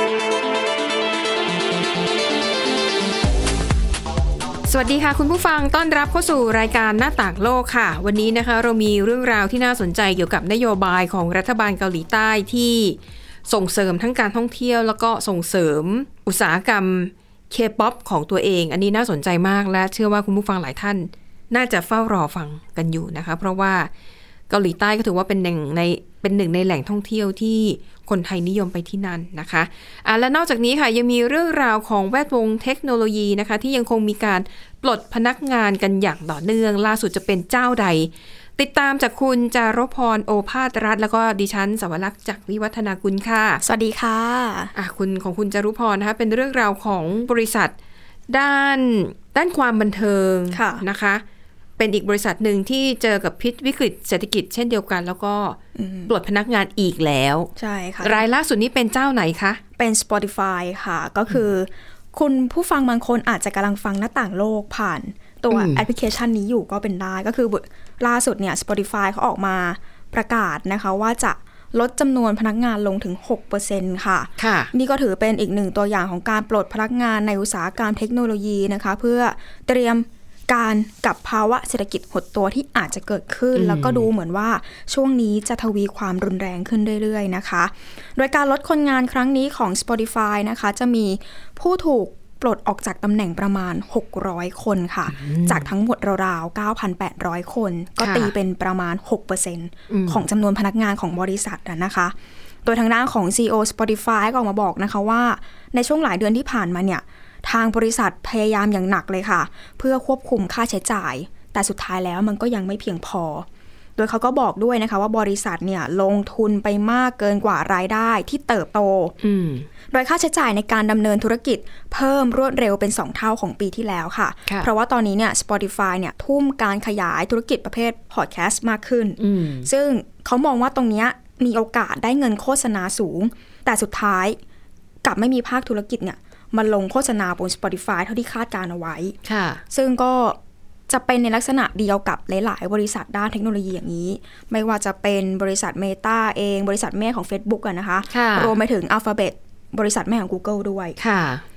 สวัสดีค่ะคุณผู้ฟังต้อนรับเข้าสู่รายการหน้าต่างโลกค่ะ วันนี้นะคะ เรามีเรื่องราวที่น่าสนใจเกี่ยวกับนโยบายของรัฐบาลเกาหลีใต้ที่ส่งเสริมทั้งการท่องเที่ยว แล้วก็ส่งเสริมอุตสาหกรรมเคป๊อปของตัวเอง อันนี้น่าสนใจมากและเชื่อว่าคุณผู้ฟังหลายท่าน น่าจะเฝ้ารอฟังกันอยู่นะคะ เพราะว่าเกาหลีใต้ก็ถือว่าเป็นหนึ่งในเป็นหนึ่งในแหล่งท่องเที่ยวที่คนไทยนิยมไปที่นั่นนะคะอ่ะและนอกจากนี้ค่ะยังมีเรื่องราวของแวดวงเทคโนโลยีนะคะ ที่ยังคงมีการปลดพนักงานกันอย่างต่อเนื่อง ล่าสุดจะเป็นเจ้าใด ติดตามจากคุณจารพรโอภาสรัฐ แล้วก็ดิฉันสวรักษ์จากวิวัฒนากุลค่ะ สวัสดีค่ะ อ่ะคุณของคุณจารุพรนะคะเป็นเรื่องราวของบริษัทด้านด้านความบันเทิง ค่ะ นะคะ เป็นอีกบริษัทหนึ่งที่เจอกับพิษวิกฤตเศรษฐกิจเช่นเดียวกัน แล้วก็ อืม ปลดพนักงานอีกแล้ว ใช่ค่ะ รายล่าสุดนี้เป็นเจ้าไหนคะ เป็น Spotify ค่ะ ก็คืออคุณผู้ฟังบางคนอาจจะกำลังฟังหน้าต่างโลกผ่านตัว อืม แอปพลิเคชันนี้อยู่ก็เป็นได้ ก็คือบุล่าสุดเนี่ย Spotify เขาออกมาประกาศนะคะ ว่าจะลดจำนวนพนักงานลงถึง 6%ค่ะ ค่ะ นี่ก็ถือเป็นอีกหนึ่งตัวอย่างของการปลดพนักงานในอุตสาหกรรมเทคโนโลยีนะคะ เพื่อเตรียมการกับภาวะเศรษฐกิจหดตัวที่อาจจะเกิดขึ้น แล้วก็ดูเหมือนว่าช่วงนี้จะทวีความรุนแรงขึ้นเรื่อยๆนะคะ โดยการลดคนงานครั้งนี้ของ Spotify นะคะ จะมีผู้ถูกปลดออกจากตำแหน่งประมาณ 600 คนค่ะ จากทั้งหมดราวๆ 9,800 คน ก็ ค่ะ ตีเป็นประมาณ 6%ของจำนวนพนักงานของบริษัทอะนะคะ โดยทางด้านของ CEO Spotify ก็ออกมาบอกนะคะว่า ในช่วงหลายเดือนที่ผ่านมาเนี่ย ทางบริษัทพยายามอย่างหนักเลยค่ะ เพื่อควบคุมค่าใช้จ่าย แต่สุดท้ายแล้วมันก็ยังไม่เพียงพอ โดยเขาก็บอกด้วยนะคะว่าบริษัทเนี่ยลงทุนไปมากเกินกว่ารายได้ที่เติบโต อืม โดยค่าใช้จ่ายในการดำเนินธุรกิจเพิ่มรวดเร็วเป็น 2 เท่าของปีที่แล้วค่ะ ค่ะ เพราะว่าตอนนี้เนี่ย Spotify เนี่ยทุ่มการขยายธุรกิจประเภทพอดแคสต์มากขึ้น อืม ซึ่งเขามองว่าตรงเนี้ยมีโอกาสได้เงินโฆษณาสูง แต่สุดท้ายกลับไม่มีภาคธุรกิจเนี่ยมาลงโฆษณาบน Spotify เท่าที่คาดการเอาไว้ ค่ะ ซึ่งก็จะเป็นในลักษณะเดียวกับหลาย ๆ บริษัทด้านเทคโนโลยีอย่างนี้ ไม่ว่าจะเป็นบริษัท Meta เอง บริษัทแม่ของ Facebook อะนะคะ ค่ะ รวมไปถึง Alphabet บริษัทแม่ของ Google ด้วย ค่ะ